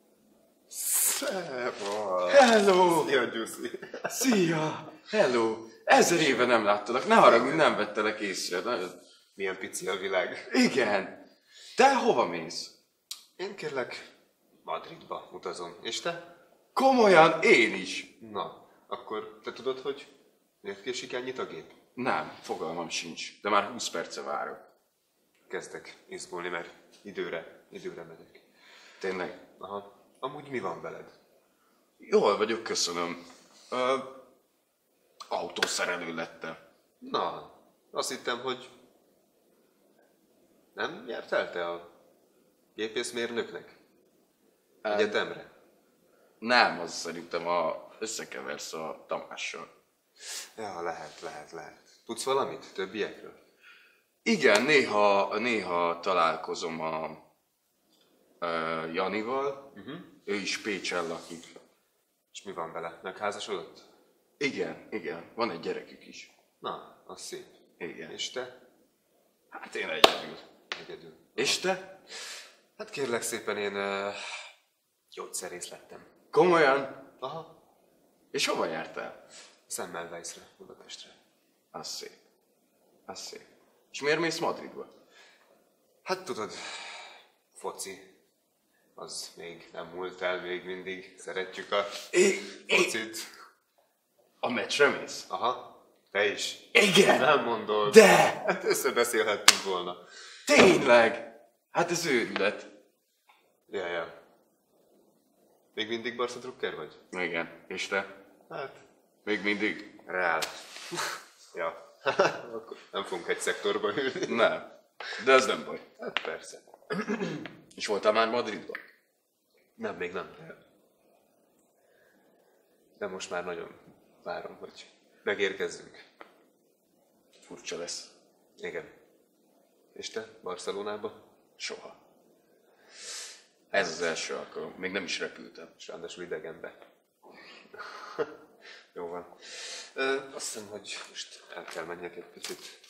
Szeva! Hello! Szia, Gyuszi! Szia! Hello! Ezer éve nem láttalak, ne haragudj, nem vettelek észre. Nagyon... Milyen pici a világ. Igen. Te hova mész? Én kérlek, Madridba utazom. És te? Komolyan, én is. Na, akkor te tudod, hogy miért késik ennyit a gép? Nem, fogalmam sincs, de már 20 perce várok. Kezdek izgulni, mert időre, időre megyek. Tényleg? Aha. Amúgy mi van veled? Jól vagyok, köszönöm. Ö, autószerelő lettem. Na, azt hittem, hogy nem jártál te a gépészmérnöknek? Egyetemre? Nem, az szerintem a összekeversz a Tamással. Ja, lehet, lehet, lehet. Tudsz valamit többiekről? Igen, néha, néha találkozom a uh, Janival, uh-huh. ő is Pécsen lakik. És mi van vele? Megházasodott? Igen, igen, van egy gyerekük is. Na, az szép. Igen. És te? Hát én egyedül. Egyedül. És te? Hát kérlek szépen, én uh, gyógyszerész lettem. Komolyan? Aha. És hova jártál? Semmelweisre, Budapestre. Az szép. Az szép. És miért mész Madridba? Hát tudod, foci, az még nem múlt el, még mindig szeretjük a focit. a meccsre mész? Aha, te is. Igen! Nem mondod. De! Hát összebeszélhettünk volna. Tényleg! Hát ez őrület. Ja, ja. Még mindig Barca Drucker vagy? Igen. És te? Hát, Még mindig? reál. ja. Akkor nem fogunk egy szektorba ülni. Nem. De ez nem baj. Hát persze. És voltál már Madridban? Nem, még nem. De, de most már nagyon várom, hogy megérkezzünk. Furcsa lesz. Igen. És te? Barcelonába? Soha. Ez az első alkalom. Még nem is repültem. És ráadásul idegenbe. Jó van. Ö, azt hiszem, hogy most el kell menjek egy picit.